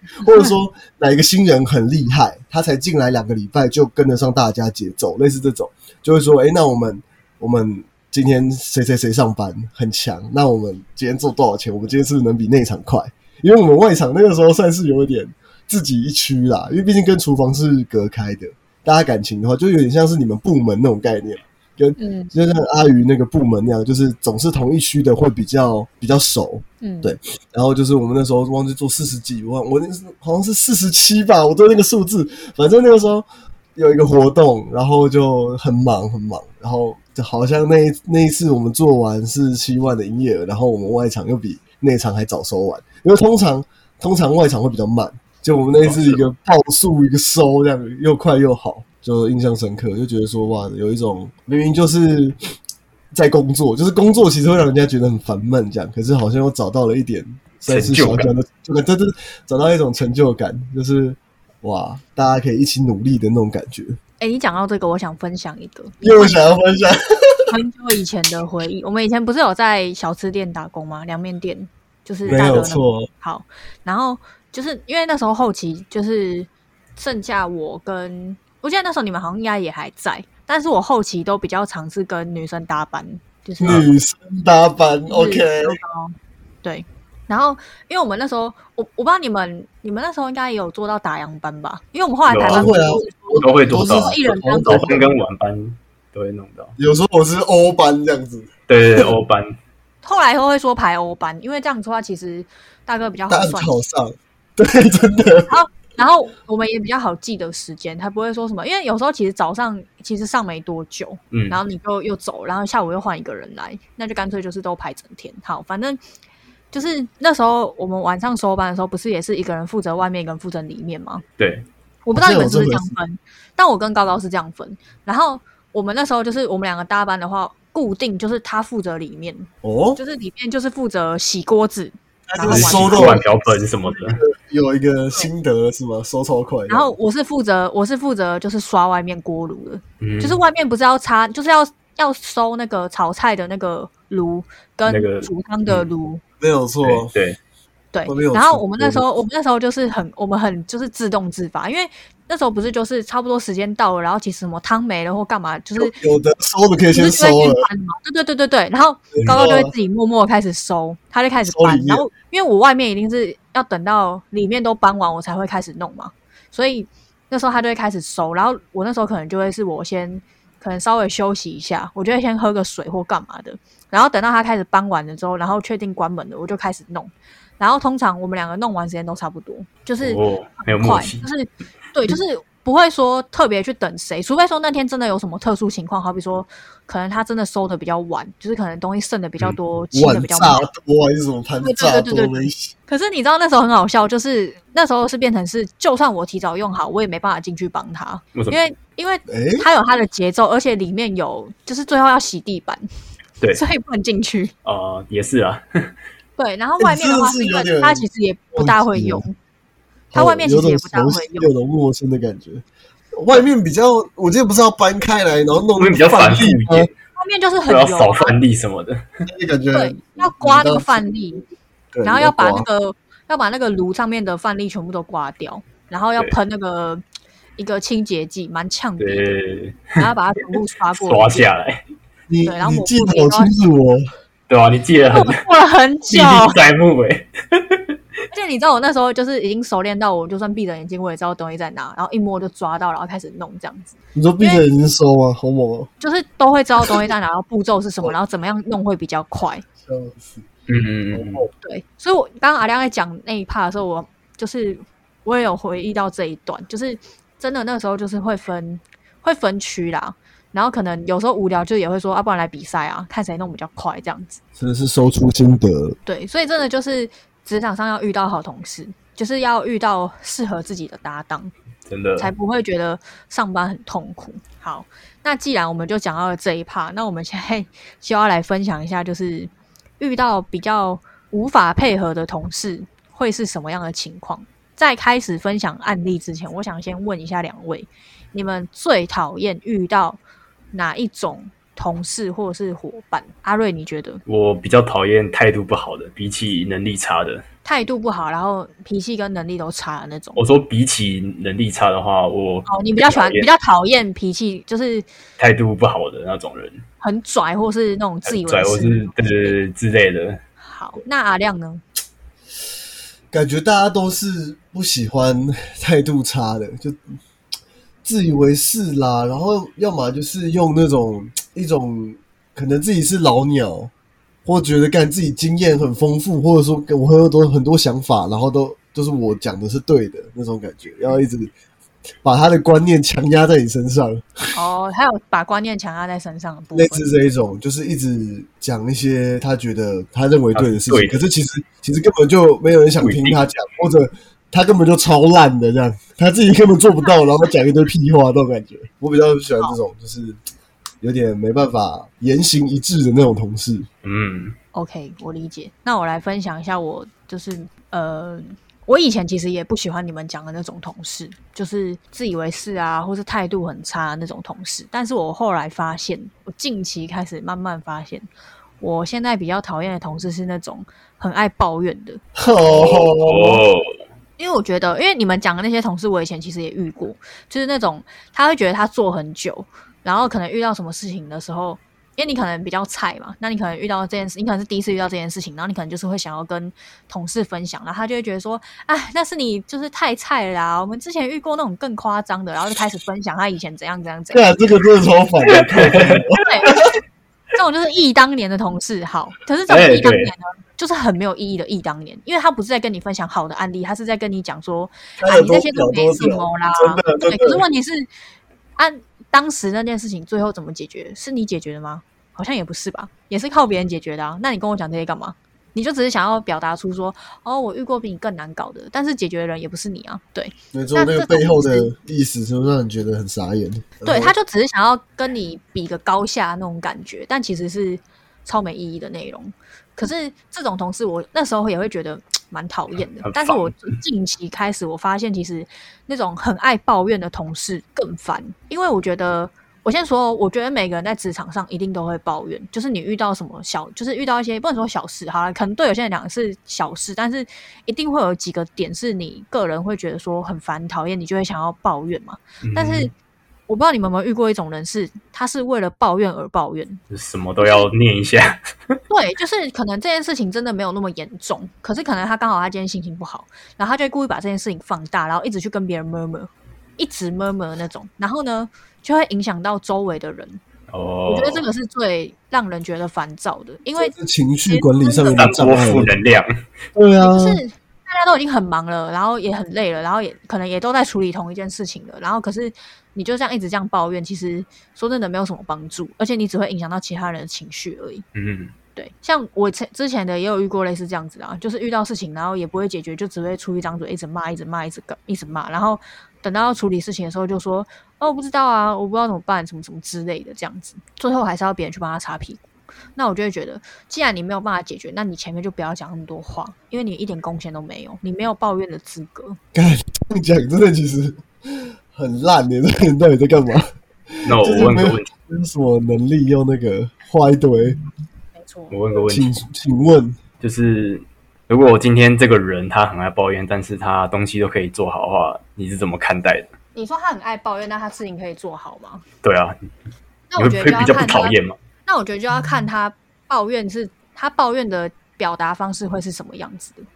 或者说哪一个新人很厉害，他才进来两个礼拜就跟得上大家节奏，类似这种，就会说，哎，那我们我们今天谁谁谁上班很强，那我们今天做多少钱？我们今天是不是能比内场快？因为我们外场那个时候算是有一点自己一区啦，因为毕竟跟厨房是隔开的，大家感情的话，就有点像是你们部门那种概念。跟嗯就像阿鱼那个部门那样，就是总是同一区的会比较比较熟。嗯，对然后就是我们那时候忘记做四十几万，我那是好像是四十七吧，我对那个数字，反正那个时候有一个活动，然后就很忙很忙，然后就好像那那一次我们做完是七万的营业额，然后我们外场又比内场还早收完，因为通常通常外场会比较慢，就我们那一次一个报数一个收这样又快又好，就印象深刻，就觉得说哇，有一种明明就是在工作，就是工作其实会让人家觉得很烦闷这样，可是好像又找到了一点算是小小的，就对对，找到一种成就感，就是哇，大家可以一起努力的那种感觉。哎、你讲到这个，我想分享一个又想要分享，很久以前的回忆。我们以前不是有在小吃店打工吗？凉面店，就是没有大哥那错，好，然后就是因为那时候后期就是剩下我跟，我记得那时候你们好像应该也还在，但是我后期都比较尝试跟女生搭班，就是女生搭班，OK，对。然后，因为我们那时候，我我不知道你们，你们那时候应该也有做到打烊班吧？因为我们后来台湾会啊不是都会做到一人当早班跟晚班都会弄到。有时候我是欧班这样子，对欧班后来都会说排欧班，因为这样子的话，其实大哥比较好算。考上，对，真的，然后我们也比较好记得时间，他不会说什么，因为有时候其实早上其实上没多久，嗯，然后你就又走，然后下午又换一个人来，那就干脆就是都排整天。好，反正就是那时候我们晚上收班的时候，不是也是一个人负责外面，一个人负责里面吗？对，我不知道你们是不是这样分，但我跟高高是这样分。然后我们那时候就是我们两个搭班的话，固定就是他负责里面，哦，就是里面就是负责洗锅子，然后收到洗碗瓢盆什么的，有一个心得是吗？收超快。然后我是负责我是负责就是刷外面锅炉的，嗯，就是外面不是要擦，就是要要收那个炒菜的那个炉跟那个煮汤的炉。没有错，对对。然后我们那时候，我们那时候就是很，我们很就是自动自发，因为那时候不是就是差不多时间到了，然后其实什么汤没了或干嘛，就是有有的收的可以先收。了，嘛，对对对对对，然后高高就会自己默默开始收，他就开始搬然后因为我外面一定是要等到里面都搬完，我才会开始弄嘛，所以那时候他就会开始收，然后我那时候可能就会是我先可能稍微休息一下，我就会先喝个水或干嘛的，然后等到他开始搬完了之后，然后确定关门了，我就开始弄，然后通常我们两个弄完时间都差不多，就是哦，很快，契就，是对，就是不会说特别去等谁，除非说那天真的有什么特殊情况，好比说可能他真的收的比较晚，就是可能东西剩的比较多，清的比较慢炸。多还是什么盘对对炸对对对多？可是你知道那时候很好笑，就是那时候是变成是，就算我提早用好，我也没办法进去帮他，为？因为因为哎，他有他的节奏，而且里面有就是最后要洗地板，对。所以不能进去。呃，也是啊，对，然后外面的话，是有点为他其实也不大会用，它外面其实也不大会用。有种陌生的感觉。外面比较，我记得不是要搬开来，然后弄比较繁复一点，外面就是很都要油啊，扫饭粒什么的，就感觉对，要刮那个饭粒，然后要把那个要把那个炉上面的饭粒全部都刮掉，然后要对。喷那个一个清洁剂，蛮呛鼻的，对，然后把它全部刷过 刷下来，你对然后抹你记得布也都要好清楚哦。对吧？你记得很我做了很 历久，历在目哎，而且你知道我那时候就是已经熟练到，我就算闭着眼睛，我也知道东西在哪，然后一摸就抓到，然后开始弄这样子，你说闭着眼睛收吗？好猛哦！就是都会知道东西在哪，然后步骤是什么，然后怎么样弄会比较快。笑死！嗯嗯嗯嗯，对，所以我刚刚阿亮在讲那一 part 的时候，我就是我也有回忆到这一段，就是真的那时候就是会分会分区啦，然后可能有时候无聊就也会说，啊，不然来比赛啊，看谁弄比较快这样子。真的是收出心得，对，所以真的就是职场上要遇到好同事，就是要遇到适合自己的搭档，真的才不会觉得上班很痛苦。好，那既然我们就讲到了这一 part，那我们现在 就要来分享一下，就是遇到比较无法配合的同事会是什么样的情况。在开始分享案例之前，我想先问一下两位，你们最讨厌遇到哪一种同事或者是伙伴？阿瑞，你觉得我比较讨厌态度不好的，比起能力差的。态度不好，然后脾气跟能力都差的那种？我说比起能力差的话，我哦，你比较喜欢比较讨厌脾气，就是态度不好的那种人，很拽，或是那种自以为拽或是是对对对之类的。好，那阿亮呢？感觉大家都是不喜欢态度差的，就自以为是啦，然后要么就是用那种一种可能自己是老鸟，或觉得干自己经验很丰富，或者说我很多很多想法，然后都都是我讲的是对的那种感觉，要一直把他的观念强压在你身上，哦，还有把观念强压在身上的部分类。似这一种，就是一直讲一些他觉得他认为对的事情，啊可是其实其实根本就没有人想听他讲，或者他根本就超烂的这样，他自己根本做不到，然后讲一堆屁话，那种感觉。我比较喜欢这种，就是有点没办法言行一致的那种同事。嗯，OK，我理解。那我来分享一下我就是呃，我以前其实也不喜欢你们讲的那种同事，就是自以为是啊，或是态度很差的那种同事。但是我后来发现，我近期开始慢慢发现，我现在比较讨厌的同事是那种很爱抱怨的。哦，哦，因为我觉得，因为你们讲的那些同事，我以前其实也遇过，就是那种他会觉得他做很久，然后可能遇到什么事情的时候，因为你可能比较菜嘛，那你可能遇到这件事，你可能是第一次遇到这件事情，然后你可能就是会想要跟同事分享，然后他就会觉得说，哎，那是你就是太菜了啦，我们之前遇过那种更夸张的，然后就开始分享他以前怎样怎样怎样。对啊，这个真的超反的。对，这种就是忆当年的同事。好，可是这种哎忆当年呢，就是很没有意义的忆当年，因为他不是在跟你分享好的案例，他是在跟你讲说，啊，你这些都没什么啦对，可是问题是，按当时那件事情最后怎么解决？是你解决的吗？好像也不是吧，也是靠别人解决的啊。那你跟我讲这些干嘛？你就只是想要表达出说，哦，我遇过比你更难搞的，但是解决的人也不是你啊。对，没错，那个那这背后的意思是不是让你觉得很傻眼？对，他就只是想要跟你比个高下那种感觉，但其实是超没意义的内容。可是这种同事，我那时候也会觉得蛮讨厌的。但是我近期开始，我发现其实那种很爱抱怨的同事更烦，因为我觉得。我先说，我觉得每个人在职场上一定都会抱怨，就是你遇到什么小，就是遇到一些不能说小事，好了，可能对有些人讲是小事，但是一定会有几个点是你个人会觉得说很烦、讨厌，你就会想要抱怨嘛。但是嗯我不知道你们有没有遇过一种人是，他是为了抱怨而抱怨。什么都要念一下，对，就是可能这件事情真的没有那么严重，可是可能他刚好他今天心情不好，然后他就会故意把这件事情放大，然后一直去跟别人 murmur，一直 murmur 那种，然后呢就会影响到周围的人。哦，我觉得这个是最让人觉得烦躁的，因为情绪管理上面的散播。负能量，对啊，就是大家都已经很忙了，然后也很累了，然后也可能也都在处理同一件事情了，然后可是你就这样一直这样抱怨，其实说真的没有什么帮助，而且你只会影响到其他人的情绪而已。嗯，对，像我前之前的也有遇过类似这样子的啊，就是遇到事情，然后也不会解决，就只会出一张嘴，一直骂，一直骂，一直搞，一直骂，然后等到要处理事情的时候，就说哦，我不知道啊，我不知道怎么办，什么什么之类的，这样子，最后还是要别人去帮他擦屁股。那我就会觉得，既然你没有办法解决，那你前面就不要讲那么多话，因为你一点贡献都没有，你没有抱怨的资格。干这样讲真的其实很烂你！这个人到底在干嘛？那我问个问题，有什么能力用那个画一堆？没错，我问个问题，请问，就是如果我今天这个人他很爱抱怨，但是他东西都可以做好的话，你是怎么看待的？你说他很爱抱怨，那他事情可以做好吗？对啊，那我觉得比较不要看讨厌嘛？那我觉得就要看他抱怨是他抱怨的表达方式会是什么样子的。